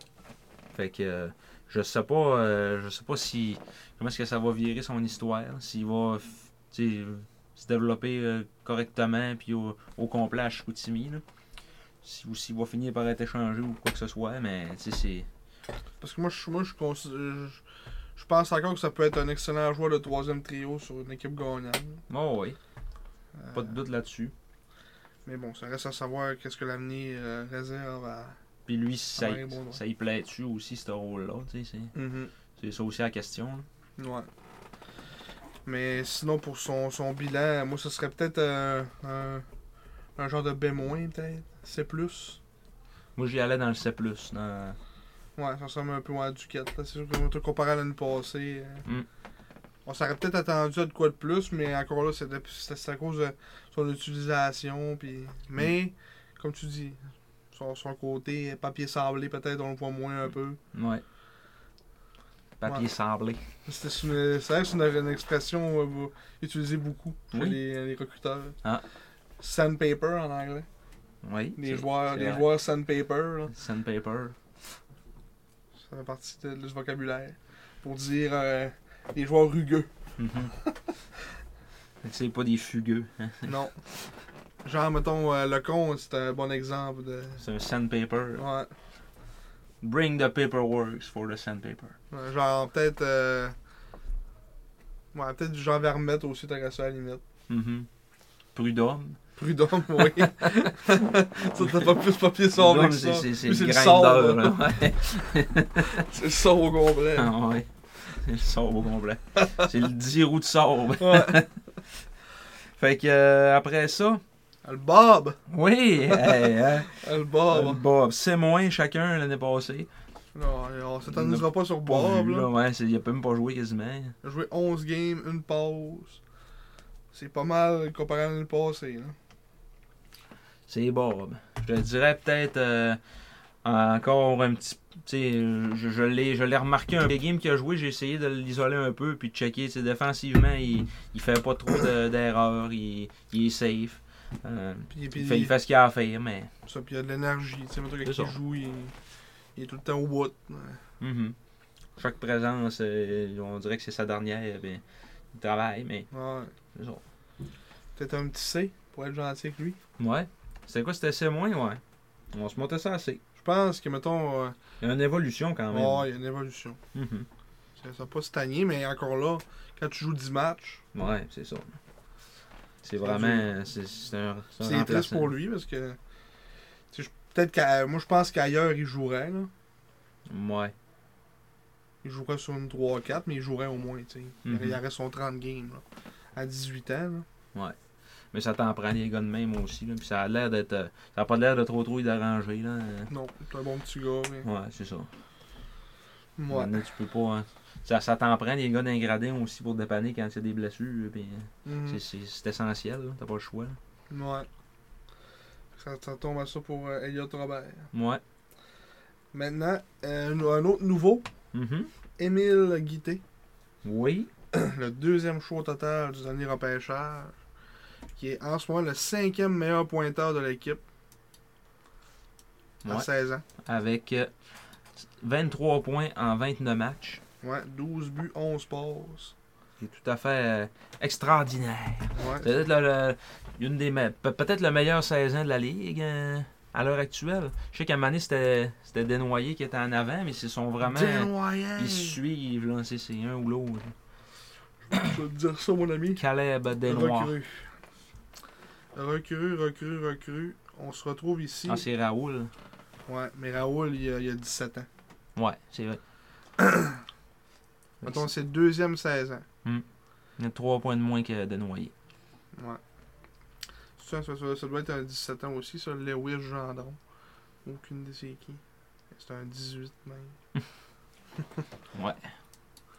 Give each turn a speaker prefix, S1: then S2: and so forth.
S1: Fait que, euh, je sais pas, euh, je sais pas si, comment est-ce que ça va virer son histoire. S'il va, se développer euh, correctement, puis au, au complet à Chicoutimi, là. Si, ou s'il va finir par être échangé ou quoi que ce soit, mais, tu sais, c'est...
S2: Parce que moi, je, moi je, je, je pense encore que ça peut être un excellent joueur de troisième trio sur une équipe gagnante.
S1: Oh, oui,
S2: Euh,
S1: pas de doute là-dessus.
S2: Mais bon, ça reste à savoir qu'est-ce que l'avenir euh, réserve à.
S1: Puis lui, ça, y plaît-tu aussi, ce rôle-là, sais, c'est... Ça aussi la question. là.
S2: Ouais. Mais sinon, pour son, son bilan, moi, ce serait peut-être euh, un, un genre de B-, peut-être. C+.
S1: Moi, j'y allais dans le C+. Dans...
S2: Ouais, ça ressemble un peu à Duquette. C'est sûr que comparé à l'année passée, euh,
S1: Mm.
S2: on s'aurait peut-être attendu à de quoi de plus, mais encore là, c'est à cause de son utilisation. Puis... Mais, comme tu dis, son, son côté papier sablé, peut-être, on le voit moins un peu.
S1: Ouais. Papier
S2: Ouais.
S1: sablé.
S2: C'est vrai que c'est une, une expression euh, utilisée beaucoup chez
S1: Oui.
S2: les, les recruteurs.
S1: Ah.
S2: Sandpaper en anglais.
S1: Oui.
S2: Les joueurs, les joueurs sandpaper, là.
S1: Sandpaper.
S2: Ça fait partie de, de ce vocabulaire. Pour dire euh, les joueurs rugueux.
S1: Mhm. c'est pas des fugueux. hein.
S2: Non. Genre, mettons, euh, le con, c'est un bon exemple de.
S1: C'est un sandpaper.
S2: Ouais.
S1: Bring the paperwork for the sandpaper.
S2: Ouais, Genre, peut-être. euh, Ouais, peut-être du genre Vermette aussi, t'aurais ça à la limite.
S1: Mhm. Prud'homme.
S2: Prud'homme, oui. ça, t'as pas plus papier
S1: Prud'homme,
S2: que
S1: c'est
S2: ça.
S1: c'est- le
S2: le.
S1: Ouais.
S2: C'est le sort au complet.
S1: Ah ouais. C'est le sable au complet. C'est le 10 roues de.
S2: Ouais.
S1: Fait que euh, après ça,
S2: Le Bob.
S1: oui, hey, hein,
S2: Le Bob.
S1: Bob, c'est moins chacun l'année passée.
S2: Non, on pas sur Bob.
S1: Pas vu,
S2: là.
S1: là, ouais, il a même pas joué quasiment.
S2: Il a joué 11 games, une pause. C'est pas mal comparé à l'année passée. Là.
S1: C'est Bob. Je te dirais peut-être euh, encore un petit. Je, je l'ai je l'ai remarqué un des games qu'il a joué, j'ai essayé de l'isoler un peu puis de checker. défensivement, il, il fait pas trop de- d'erreurs, il, il est safe. Euh,
S2: Puis, puis,
S1: il, fait, il fait ce qu'il a à faire, mais.
S2: ça, puis il y a de l'énergie. Tu sais, il joue, il, il est tout le temps au bout. Ouais.
S1: mhm. Chaque présence, euh, on dirait que c'est sa dernière. ben, il travaille, mais.
S2: Ouais. Peut-être un petit C pour être gentil avec lui.
S1: Ouais. C'était quoi, c'était C moins, ouais. On se montait ça assez.
S2: Je pense que, mettons, euh,
S1: Il y a une évolution quand même.
S2: ouais, il y a une évolution.
S1: Mhm.
S2: Ça n'a pas stagné, mais encore là, quand tu joues 10 matchs,
S1: Ouais, c'est ça. C'est vraiment. C'est
S2: triste pour lui parce que. Peut-être qu'à. Moi, je pense qu'ailleurs, il jouerait. Là.
S1: Ouais.
S2: Il jouerait sur une 3-4, mais il jouerait au moins. tu sais. Il
S1: Mhm.
S2: Il aurait son 30 games. Là. À 18 ans. Là.
S1: Mais ça t'en prend des gars de même aussi. Là. Puis ça a l'air d'être. euh, Ça a pas l'air de trop trop y déranger. Là. Euh,
S2: Non, c'est un bon petit gars. Mais...
S1: Ouais, c'est ça.
S2: Ouais.
S1: Tu peux pas. hein. Ça, ça t'en prend des gars d'un gradin aussi pour te dépanner quand il y a des blessures. Puis, euh,
S2: Mhm.
S1: c'est- c'est essentiel. T'as pas le choix. là.
S2: Ouais. Ça, ça tombe à ça pour euh, Elliot Robert.
S1: Ouais.
S2: Maintenant, euh, un autre nouveau,
S1: Mhm.
S2: Émile Guité,
S1: Oui.
S2: le deuxième choix total du dernier repêchage, qui est en ce moment le cinquième meilleur pointeur de l'équipe à
S1: Ouais.
S2: 16 ans.
S1: Avec euh, 23 points en 29 matchs.
S2: Ouais, 12 buts, 11 passes.
S1: C'est tout à fait euh, extraordinaire.
S2: Ouais.
S1: C'est peut-être le, le- une des peut-être le meilleur 16 ans de la ligue euh, à l'heure actuelle. Je sais qu'à donné, c'était c'était Desnoyers qui était en avant, mais ils sont vraiment.
S2: Desnoyers.
S1: Ils suivent, là, c'est un ou l'autre.
S2: Je vais te dire ça, mon ami.
S1: Caleb Desnoyers.
S2: Recrue. Recrue, recrue. On se retrouve ici.
S1: Ah, c'est Raoul.
S2: Ouais, mais Raoul, il a, il a 17 ans.
S1: Ouais, c'est vrai.
S2: Mettons, c'est le deuxième 16 ans.
S1: Il y a 3 points de moins que de noyer.
S2: Ouais. Ça, ça, ça, ça doit être un 17 ans aussi, ça, Lewis Gendron. Aucune idée c'est qui. C'est un 18 même.
S1: Ouais.